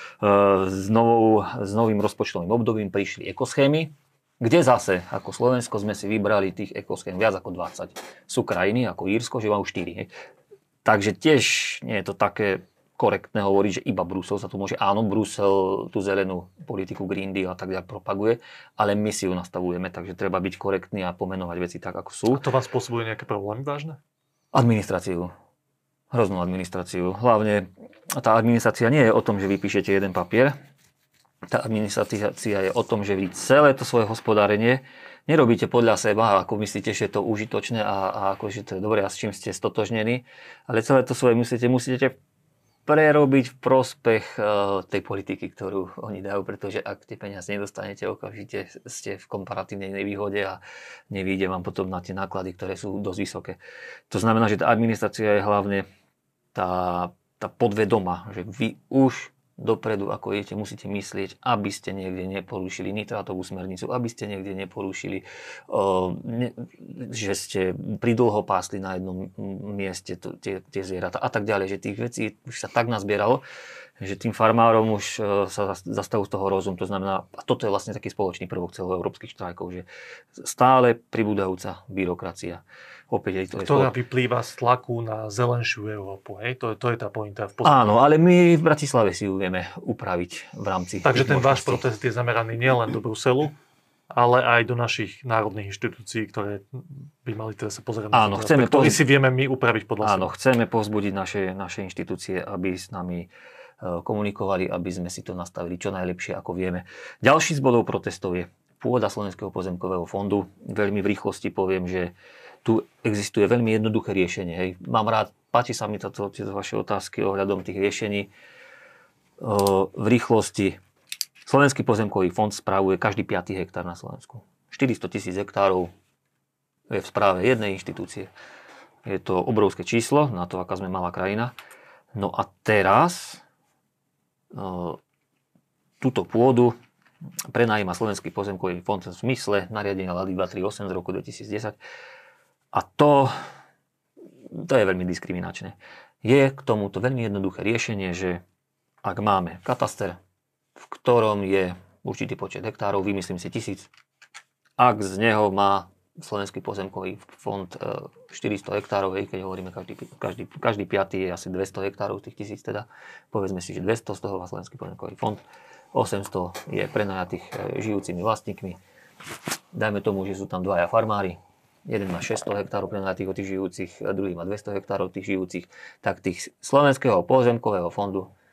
s, novou, s novým rozpočtovým obdobím prišli ekoschémy, kde zase, ako Slovensko, sme si vybrali tých ekoschém viac ako 20. Sú krajiny ako Írsko, že majú 4. Hej. Takže tiež nie je to také korektné hovoriť, že iba Brusel sa tu môže. Áno, Brusel tú zelenú politiku Green Deal a tak ďalej propaguje, ale my si ju nastavujeme, takže treba byť korektný a pomenovať veci tak, ako sú. A to vám spôsobuje nejaké problémy vážne? Administráciu. Hroznú administráciu. Hlavne tá administrácia nie je o tom, že vypíšete jeden papier. Tá administrácia je o tom, že vy celé to svoje hospodárenie nerobíte podľa seba, ako myslíte, že je to užitočné a, a ako, že to je dobré a s čím ste stotožnení, ale celé to svoje myslíte, musíte prerobiť v prospech uh, tej politiky, ktorú oni dajú, pretože ak tie peniaze nedostanete, okamžite ste v komparatívnej nevýhode a nevíde vám potom na tie náklady, ktoré sú dosť vysoké. To znamená, že tá administrácia je hlavne tá, tá podvedoma, že vy už dopredu, ako idete, musíte myslieť, aby ste niekde neporušili nitrátovú smernicu, aby ste niekde neporušili, ne, že ste pridlho pásli na jednom mieste tie, tie zvieratá a tak ďalej, že tých vecí už sa tak nazbieralo, že tým farmárom už sa zastavujú z toho rozum. To znamená, a toto je vlastne taký spoločný prvok európskych štrajkov, že stále pribúdajúca byrokracia opäť to ktorá je vyplýva z tlaku na zelenšiu Európu. Hej? To, je, to je tá pointa. V Áno, ale my v Bratislave si ju vieme upraviť v rámci... Takže ten váš protest je zameraný nielen do Bruselu, ale aj do našich národných inštitúcií, ktoré by mali teda sa pozerať Áno, na chceme ktorý si vieme my upraviť podľa Áno, seba. chceme povzbudiť naše, naše inštitúcie, aby s nami e, komunikovali, aby sme si to nastavili čo najlepšie, ako vieme. Ďalší z bodov protestov je pôda Slovenského pozemkového fondu. Veľmi v rýchlosti poviem, že tu existuje veľmi jednoduché riešenie. Hej. Mám rád, páči sa mi toto, tieto vaše otázky ohľadom tých riešení. V rýchlosti Slovenský pozemkový fond správuje každý 5. hektár na Slovensku. 400 tisíc hektárov je v správe jednej inštitúcie. Je to obrovské číslo na to, aká sme malá krajina. No a teraz túto pôdu prenajíma Slovenský pozemkový fond v zmysle nariadenia LADI 238 z roku 2010 a to, to je veľmi diskriminačné. Je k tomuto veľmi jednoduché riešenie, že ak máme kataster, v ktorom je určitý počet hektárov, vymyslím si tisíc, ak z neho má Slovenský pozemkový fond 400 e, hektárov, keď hovoríme každý, každý, každý piatý je asi 200 hektárov, tých tisíc teda, povedzme si, že 200 z toho má Slovenský pozemkový fond, 800 je prenajatých e, žijúcimi vlastníkmi, dajme tomu, že sú tam dvaja farmári, jeden má 600 hektárov prenajatých od tých žijúcich, druhý má 200 hektárov tých žijúcich, tak tých slovenského pozemkového fondu